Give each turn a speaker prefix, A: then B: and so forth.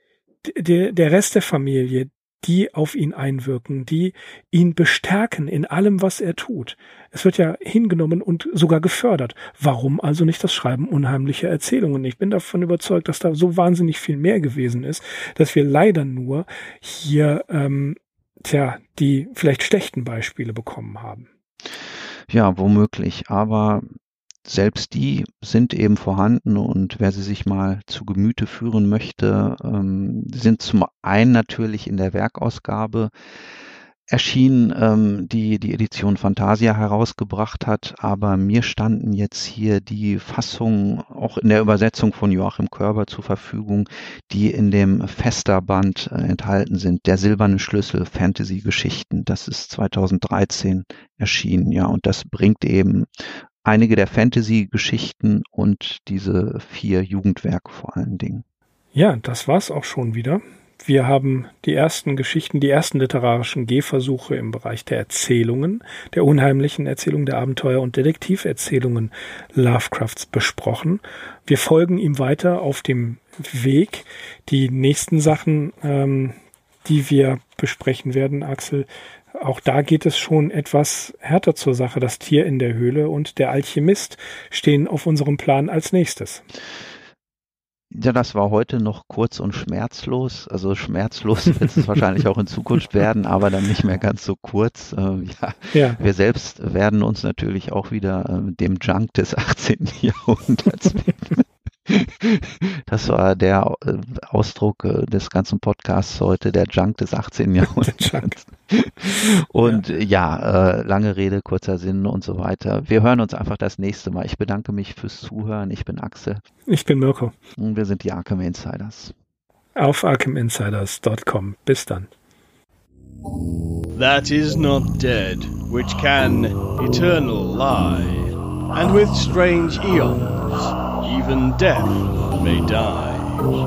A: der, der Rest der Familie, die auf ihn einwirken, die ihn bestärken in allem, was er tut. Es wird ja hingenommen und sogar gefördert. Warum also nicht das Schreiben unheimlicher Erzählungen? Ich bin davon überzeugt, dass da so wahnsinnig viel mehr gewesen ist, dass wir leider nur hier, ähm, tja, die vielleicht schlechten Beispiele bekommen haben.
B: Ja, womöglich. Aber selbst die sind eben vorhanden und wer sie sich mal zu Gemüte führen möchte, ähm, sind zum einen natürlich in der Werkausgabe erschienen, ähm, die die Edition Fantasia herausgebracht hat, aber mir standen jetzt hier die Fassungen auch in der Übersetzung von Joachim Körber zur Verfügung, die in dem Festerband äh, enthalten sind. Der silberne Schlüssel Fantasy Geschichten, das ist 2013 erschienen, ja, und das bringt eben einige der Fantasy-Geschichten und diese vier Jugendwerke vor allen Dingen.
A: Ja, das war's auch schon wieder. Wir haben die ersten Geschichten, die ersten literarischen Gehversuche im Bereich der Erzählungen, der unheimlichen Erzählungen, der Abenteuer- und Detektiverzählungen Lovecrafts besprochen. Wir folgen ihm weiter auf dem Weg. Die nächsten Sachen, ähm, die wir besprechen werden, Axel, auch da geht es schon etwas härter zur Sache. Das Tier in der Höhle und der Alchemist stehen auf unserem Plan als nächstes.
B: Ja, das war heute noch kurz und schmerzlos. Also schmerzlos wird es wahrscheinlich auch in Zukunft werden, aber dann nicht mehr ganz so kurz. Äh, ja, ja. Wir selbst werden uns natürlich auch wieder äh, dem Junk des 18. Jahrhunderts widmen. Das war der äh, Ausdruck äh, des ganzen Podcasts heute, der Junk des 18. Jahrhunderts. Und ja, ja äh, lange Rede, kurzer Sinn und so weiter. Wir hören uns einfach das nächste Mal. Ich bedanke mich fürs Zuhören. Ich bin Axel.
A: Ich bin Mirko.
B: Und wir sind die Arkham Insiders.
A: Auf arkhaminsiders.com. Bis dann.
C: That is not dead, which can eternal lie, and with strange eons. Even death may die.